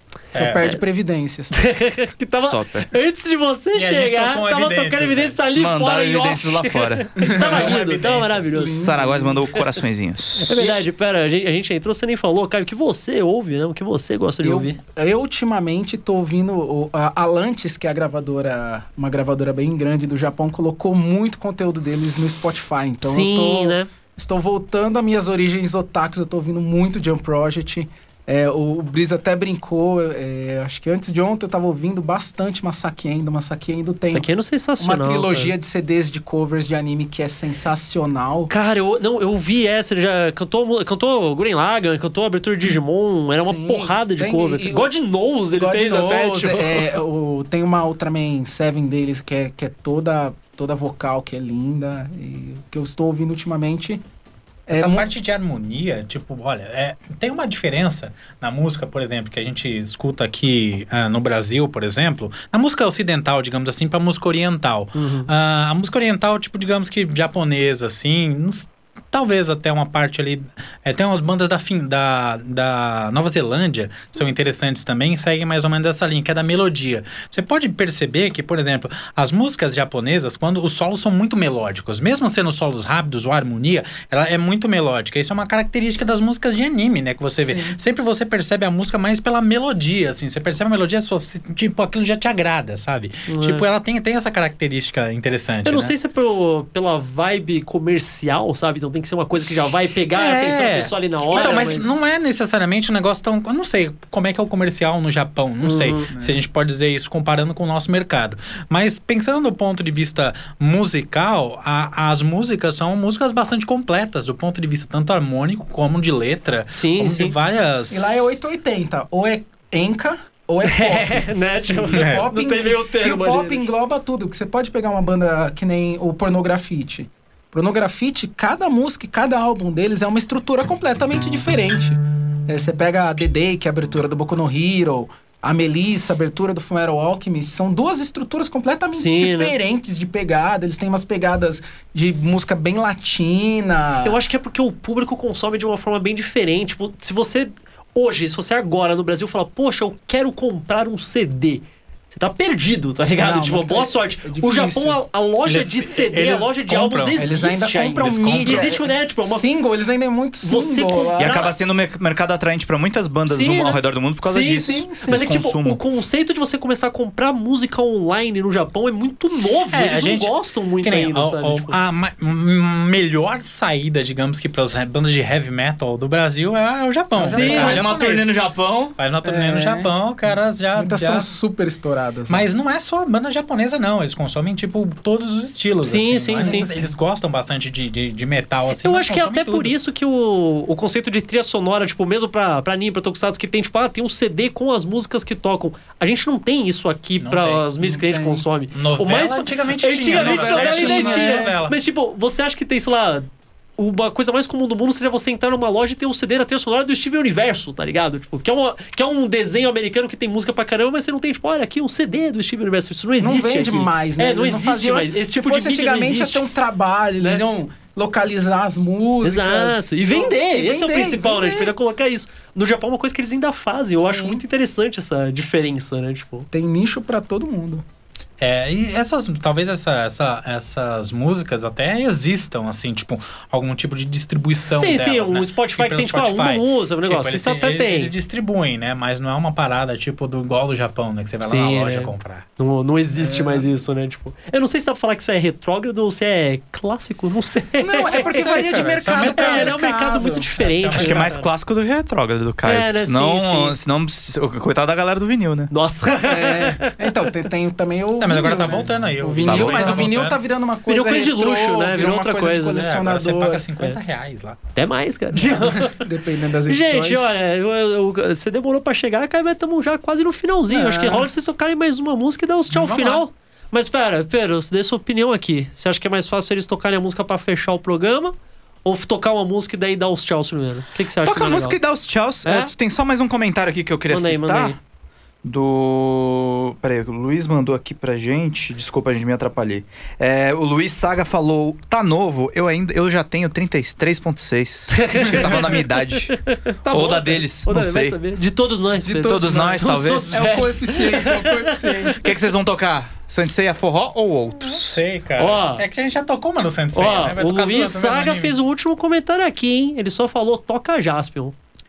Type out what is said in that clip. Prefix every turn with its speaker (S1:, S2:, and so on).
S1: Só
S2: É.
S1: perde previdências.
S3: que tava.
S4: Só, pera.
S3: Antes de você
S2: E a gente
S3: chegar,
S2: tocou
S3: tava
S2: evidências,
S3: tocando
S2: né?
S3: evidências ali
S4: Mandaram
S3: fora em off.
S4: evidências lá fora.
S3: Tava lindo, tava
S2: evidências.
S3: maravilhoso.
S4: Saragóis mandou
S3: É
S4: coraçõezinhos.
S3: verdade, pera, a gente, a gente entrou, você nem falou, Caio, o que você ouve, né? O que você gosta de
S1: Eu,
S3: ouvir.
S1: eu ultimamente tô ouvindo o- a Alantes, que é a gravadora, uma gravadora bem grande do Japão, colocou muito conteúdo deles no Spotify. Então
S3: Sim,
S1: eu tô,
S3: né?
S1: estou voltando às minhas origens otakus, eu tô ouvindo muito Jump Project. É, o, o Brisa até brincou, é, acho que antes de ontem eu tava ouvindo bastante Masaki Endo, Masaki Endo tem
S3: Isso aqui é no
S1: uma
S3: sensacional.
S1: trilogia de CDs de covers de anime que é sensacional.
S3: Cara, Cara, eu, não, eu vi essa, ele já cantou, mu- cantou Gurren Lagann, cantou Abertura de Digimon, era uma
S1: Sim,
S3: porrada de
S1: tem-
S3: cover.
S1: e o-
S3: God Knows ele
S1: God
S3: fez até,
S1: knows,
S3: tipo...
S1: é, o- tem uma Ultraman 7 deles que é, que é toda, toda vocal, que é linda. E o que eu estou ouvindo ultimamente é
S2: Essa
S1: mu-
S2: parte de harmonia, tipo, olha, é, tem uma diferença na música, por exemplo, que a gente escuta aqui ah, no Brasil, por exemplo, na música ocidental, digamos assim, pra música oriental.
S1: Uhum.
S2: Ah, a música oriental, tipo, digamos que japonesa, assim, não s- talvez até uma parte ali. É, tem umas bandas da, fin, da, da Nova Zelândia que são interessantes também, seguem mais ou menos essa linha, que é da melodia. Você pode perceber que, por exemplo, as músicas japonesas, quando os solos são muito melódicos, mesmo sendo solos rápidos ou harmonia, ela é muito melódica. Isso é uma característica das músicas de anime, né? Que você vê. Sempre você percebe a música mais pela melodia, assim. Você percebe a melodia, só se- tipo, aquilo já te agrada, sabe? Tipo, ela tem, tem essa característica interessante.
S3: é? Eu não
S2: né?
S3: sei se é pro- pela vibe comercial, sabe? Então tem tem que ser uma coisa que já vai pegar a atenção da pessoa ali na hora.
S2: Então, mas, não é necessariamente um negócio tão. Eu não sei como é que é o comercial no Japão,
S3: Uhum.
S2: não sei
S3: É.
S2: se a gente pode dizer isso comparando com o nosso mercado. Mas pensando do ponto de vista musical, a- as músicas são músicas bastante completas, do ponto de vista tanto harmônico como de letra.
S3: Sim,
S2: como
S3: sim.
S2: De várias.
S1: E lá é 880. Ou é Enca, ou é pop.
S3: É, né? Tipo,
S1: O pop
S3: Não tem meio
S1: e o
S3: termo
S1: pop
S3: ali.
S1: engloba tudo, porque você pode pegar uma banda que nem o Pornografite. Pornografite, cada música e cada álbum deles é uma estrutura completamente diferente. É, você pega a Dedei, que é a abertura do Boku no Hero, a Melissa, a abertura do Fumero Alchemist, são duas estruturas completamente
S3: Sim, né?
S1: diferentes de pegada. Eles têm umas pegadas de música bem latina.
S3: Eu acho que é porque o público consome de uma forma bem diferente. Tipo, se você. Hoje, se você agora no Brasil fala, poxa, eu quero comprar um CD. Você tá perdido, tá ligado?
S1: Não,
S3: tipo,
S1: não
S3: boa
S1: tem-
S3: sorte.
S1: é
S3: o
S1: difícil.
S3: Japão, a, a loja
S2: Eles-
S3: de CD, a
S2: eles
S3: loja de
S2: compram.
S3: álbuns existe.
S1: eles ainda compram um
S2: eles compram.
S1: mídia.
S3: Existe, né? Tipo, uma-
S1: Single, eles vendem muito single.
S3: Você
S1: lá.
S4: E
S3: Cara-
S4: acaba sendo um mer- mercado atraente pra muitas bandas
S3: Sim,
S4: no-
S3: né?
S4: ao redor do mundo por causa
S3: sim,
S4: disso.
S3: Sim, sim. Mas é
S4: Esse
S3: que, tipo,
S4: consumo.
S3: o conceito de você começar a comprar música online no Japão é muito novo.
S2: É,
S3: Eles
S2: a gente-
S3: não gostam muito
S2: Que nem
S3: ainda,
S2: o-
S3: sabe?
S2: o-
S3: Tipo,
S2: a ma- m- melhor saída, digamos que, para as bandas de heavy metal do Brasil é o Japão.
S3: Sim,
S2: Vai
S4: Olha uma turnê no Japão.
S2: Vai na turnê no
S1: É.
S2: Japão, o cara já.
S1: Muitas
S2: já...
S1: são super estouradas. né?
S2: Mas não é só banda japonesa, não. Eles consomem, tipo, todos os estilos.
S3: Sim,
S2: assim,
S3: sim,
S2: mas
S3: sim.
S2: Eles gostam bastante de, de, de metal, assim.
S3: eu
S2: mas
S3: acho que é
S2: consomem
S3: até por
S2: tudo.
S3: isso que o, o conceito de trilha sonora, tipo, mesmo pra, pra anime, pra Tokusatsu, que tem, tipo, ah, tem um CD com as músicas que tocam. A gente não tem isso aqui
S2: Não tem,
S3: pra as músicas que a gente
S1: tem.
S3: consome.
S2: Novela,
S3: o mais
S2: antigamente tinha.
S3: Antigamente
S2: novela
S3: novela ainda
S2: tinha,
S3: tinha.
S2: novela.
S3: Mas, tipo, você acha que tem, sei lá. Uma coisa mais comum do mundo seria você entrar numa loja e ter um CD da trilha sonora do Steven Universo, tá ligado? Tipo, que é, uma, que é um desenho americano que tem música pra caramba, mas você não tem, tipo, olha, aqui um CD do Steven Universo. Isso não existe.
S1: não vende
S3: aqui.
S1: mais, né?
S3: É, não
S1: Eles
S3: existe
S1: faziam-
S3: mais. Esse tipo
S1: se fosse
S3: de mídia não
S1: antigamente, ia
S3: existe. Né?
S1: ter um trabalho, eles iam localizar as músicas.
S3: Exato. E vender. Esse é o
S1: vender,
S3: principal, né? A gente
S1: vender.
S3: precisa colocar isso. No Japão é uma coisa que eles ainda fazem. Eu acho
S1: Sim.
S3: muito interessante essa diferença, né? Tipo.
S1: Tem nicho pra todo mundo.
S2: É, e essas, talvez essa, essa- essas músicas até existam, assim, tipo, algum tipo de distribuição.
S3: sim,
S2: delas,
S3: sim,
S2: né?
S3: o Spotify que
S2: pelo
S3: tem, tipo, ah, uma música, um
S2: Tipo,
S3: negócio.
S2: eles,
S3: isso até
S2: eles-
S3: tem.
S2: eles distribuem, né? Mas não é uma parada tipo do igual do Japão, né? Que você vai lá
S3: Sim,
S2: na loja
S3: né?
S2: comprar.
S3: Não, não
S2: É.
S3: existe mais isso, né? Tipo, eu não sei se dá pra falar que isso é retrógrado ou se é clássico, não sei.
S1: Não, é porque varia de
S2: cara, isso é um
S1: mercado pra
S3: É, é um mercado muito diferente.
S4: Acho que é mais clássico do que retrógrado do Caio.
S3: É, né? Sim,
S4: senão,
S3: sim.
S4: senão, se- coitado da galera do vinil, né?
S3: Nossa.
S1: É. Então, tem, tem também o.
S2: Tá, mas agora tá
S1: vinil, né?
S2: voltando aí,
S1: O
S2: o-
S1: vinil,
S4: tá
S1: mas o
S2: voltando.
S1: vinil tá virando uma coisa.
S3: Virou coisa de
S1: retrô,
S3: luxo, né? Virou
S1: Virou uma
S3: outra
S1: coisa de
S3: coisa, né?
S2: É, agora você
S1: colecionador.
S2: paga
S1: é.
S2: 50 reais lá.
S3: Até mais, cara.
S1: Dependendo das edições.
S3: Gente, olha, eu- eu- eu- você demorou pra chegar, cara, mas estamos já quase no finalzinho.
S1: É.
S3: Acho que rola vocês tocarem mais uma música e dar os tchau
S2: Vamos
S3: final. Mas pera, Pedro, dê sua opinião aqui. Você acha que é mais fácil eles tocarem a música pra fechar o programa? Ou f- tocar uma música e daí dar os tchauz primeiro? O que, que você acha
S4: Toca
S3: que
S4: a
S3: é mais
S4: música e
S3: legal?
S4: dá os tchauz.
S3: É?
S4: Eh, Tem só mais um comentário aqui que eu queria
S3: Manda aí, manda
S4: citar.
S3: aí.
S4: Do. Peraí, o Luiz mandou aqui pra gente. Desculpa, a gente me atrapalhei. É, o Luiz Saga falou: tá novo, eu ainda eu já tenho 33,6. Acho que ele tá falando da minha idade.
S3: Tá
S4: Ou
S3: bom,
S4: da
S3: cara.
S4: deles,
S3: Ou
S4: não
S3: da- vai
S4: sei.
S3: saber. De todos nós,
S1: De
S3: Pedro.
S4: todos nós,
S3: Somos
S4: talvez.
S3: todos
S1: É o
S3: velhos.
S1: coeficiente, é o coeficiente.
S4: O que, que vocês vão tocar? Sanseia forró ou outros?
S2: sei, cara.
S3: Ó.
S2: é que a gente já tocou uma no Santo
S3: Ó,
S2: né? Vai
S3: o
S2: tocar
S3: Luiz
S2: duas no mesmo
S3: Saga
S2: anime.
S3: fez o último comentário aqui, hein? Ele só falou toca Jaspion.